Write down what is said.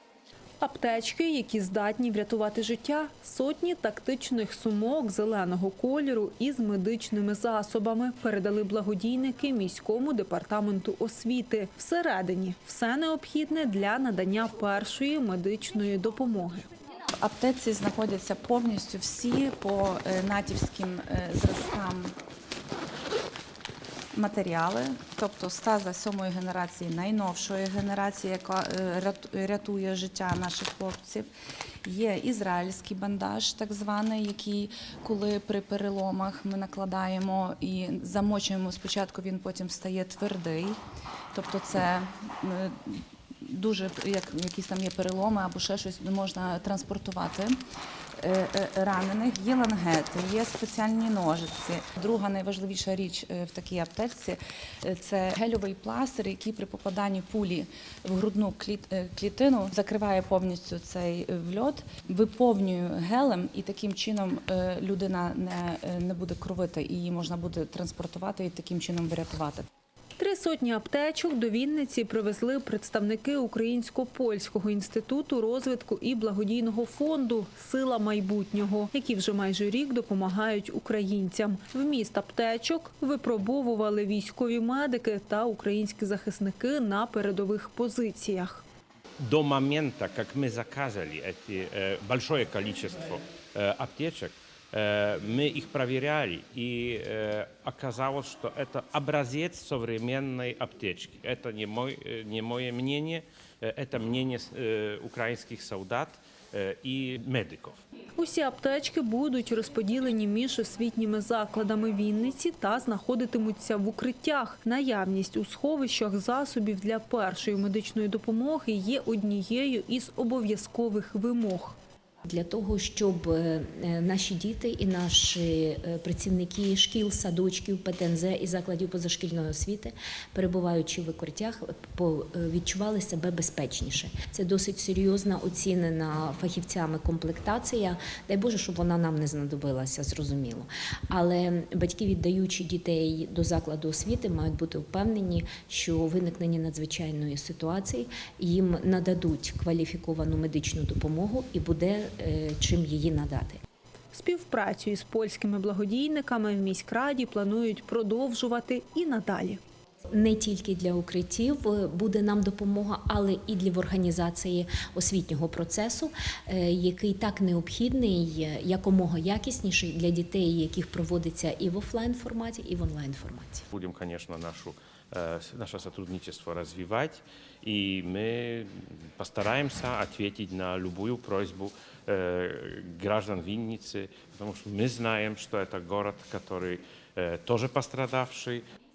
Аптечки, які здатні врятувати життя, сотні тактичних сумок зеленого кольору із медичними засобами передали благодійники міському департаменту освіти. Всередині все необхідне для надання першої медичної допомоги. В аптеці знаходяться повністю всі по е, натівським е, зразкам матеріали, тобто стаза сьомої генерації, найновшої генерації, яка е, рятує життя наших хлопців. Є ізраїльський бандаж, так званий, який, коли при переломах ми накладаємо і замочуємо спочатку, він потім стає твердий. Тобто це е, дуже як якісь там є переломи або ще щось можна транспортувати. е, е, Ранених є лангети, є спеціальні ножиці. Друга найважливіша річ е, в такій аптечці е, це гельовий пластир, який при попаданні пулі в грудну клітину закриває повністю цей вльот, виповнює гелем, і таким чином людина не, не буде кровити, і її можна буде транспортувати і таким чином врятувати сотні аптечок до Вінниці привезли представники українсько польського інституту розвитку і благодійного фонду Сила майбутнього, які вже майже рік допомагають українцям. Вміст аптечок випробовували військові медики та українські захисники на передових позиціях. До моменту, як ми заказали ці велике кількість е, аптечок. Э, мы их проверяли, и э, оказалось, что это образец современной аптечки. Это не, мой, э, не мое мнение, это мнение украинских солдат і медиків. Усі аптечки будуть розподілені між освітніми закладами Вінниці та знаходитимуться в укриттях. Наявність у сховищах засобів для першої медичної допомоги є однією із обов'язкових вимог. Для того щоб е, е, наші діти і наші е, працівники шкіл, садочків, ПТНЗ і закладів позашкільної освіти, перебуваючи в е, відчували себе безпечніше. Це досить серйозна оцінена фахівцями комплектація. Дай Боже, щоб вона нам не знадобилася, зрозуміло. Але батьки, віддаючи дітей до закладу освіти, мають бути впевнені, що у виникненні надзвичайної ситуації їм нададуть кваліфіковану медичну допомогу і буде чим її надати. Співпрацю із польськими благодійниками в міськраді планують продовжувати і надалі не тільки для укриттів е, буде нам допомога, але і для організації освітнього процесу, е, який так необхідний, е, якомога якісніший для дітей, яких проводиться і в офлайн форматі, і в онлайн форматі. Будемо, звісно, нашу э, наше сотрудничество развивать, и мы постараемся ответить на любую просьбу э, граждан Винницы, потому что мы знаем, что это город, который э, тоже пострадавший.